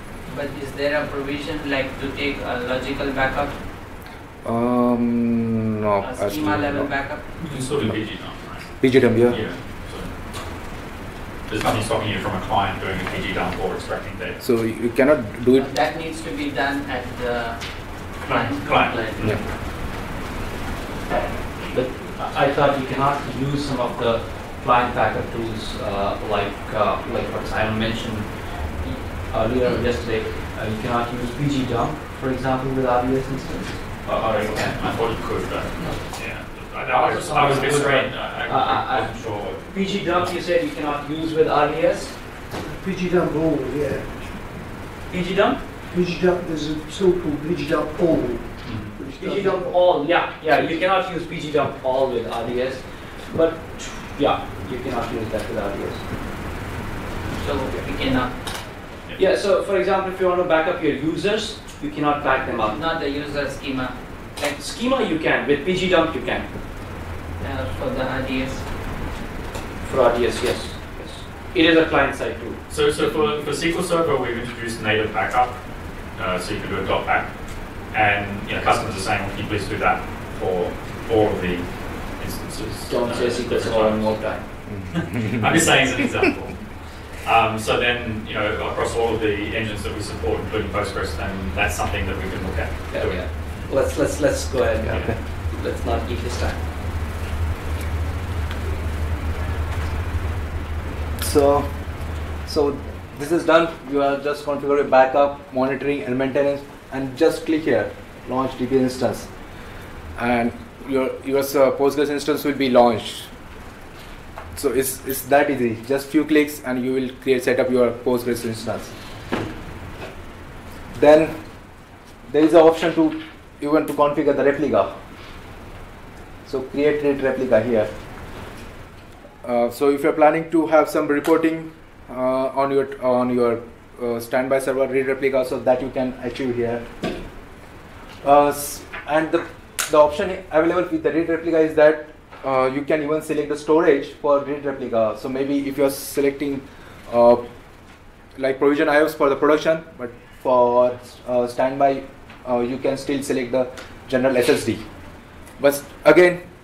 But is there a provision like to take a logical backup, Um, no. a as schema level no. backup? You can still do PG dump, right? PGDump, yeah. Yeah. So there's nothing stopping you from a client doing a PG dump or extracting data. So you you cannot do it. That needs to be done at the Client. client. Client. Yeah. But I I thought you cannot use some of the client backup tools uh, like uh, like what Simon mentioned earlier yesterday. Uh, you cannot use PG dump, for example, with RDS instance. Uh, I, I thought you could, but yeah. I, I was, I was a bit strained. I, Uh, I- I sure. PG dump, you said you cannot use with RDS. PG dump all, yeah. PG dump. PG dump, there's a tool called PG dump all. Mhm. PG dump all, yeah, yeah. You cannot use PG dump all with RDS, but yeah, you cannot use that with RDS. So we cannot, Yeah. So, for example, if you want to back up your users, you cannot back them up. not the user schema, Like schema, you can. With PG dump, you can. Uh, for the RDS. For RDS, yes. yes. It is a client-side tool. So, so for, for SQL Server, we've introduced native backup, uh, so you can do a dot back, and you know, customers are saying, well, can you please do that for all of the instances? Don't say SQL different Server one more time. I'm just saying as an example. Um, so then, you know, across all of the engines that we support, including Postgres, then that's something that we can look at Yeah, yeah. Let's let's let's go ahead. Yeah. Okay. Let's not eat this time. So, so this is done. You are just configure backup, monitoring, and maintenance, and just click here, launch DB instance, and your your uh, Postgres instance will be launched. So it's it's that easy. Just few clicks, and you will create set up your Postgres instance. Then there is an option to you want to configure the replica. So create replica here. Uh, so if you're planning to have some reporting uh, on your on your uh, standby server read replica, so that you can achieve here. Uh, and the the option available with the read replica is that uh, you can even select the storage for read replica. So maybe if you're selecting like provision IOs for the production, but for standby, you can still select the general SSD. But again,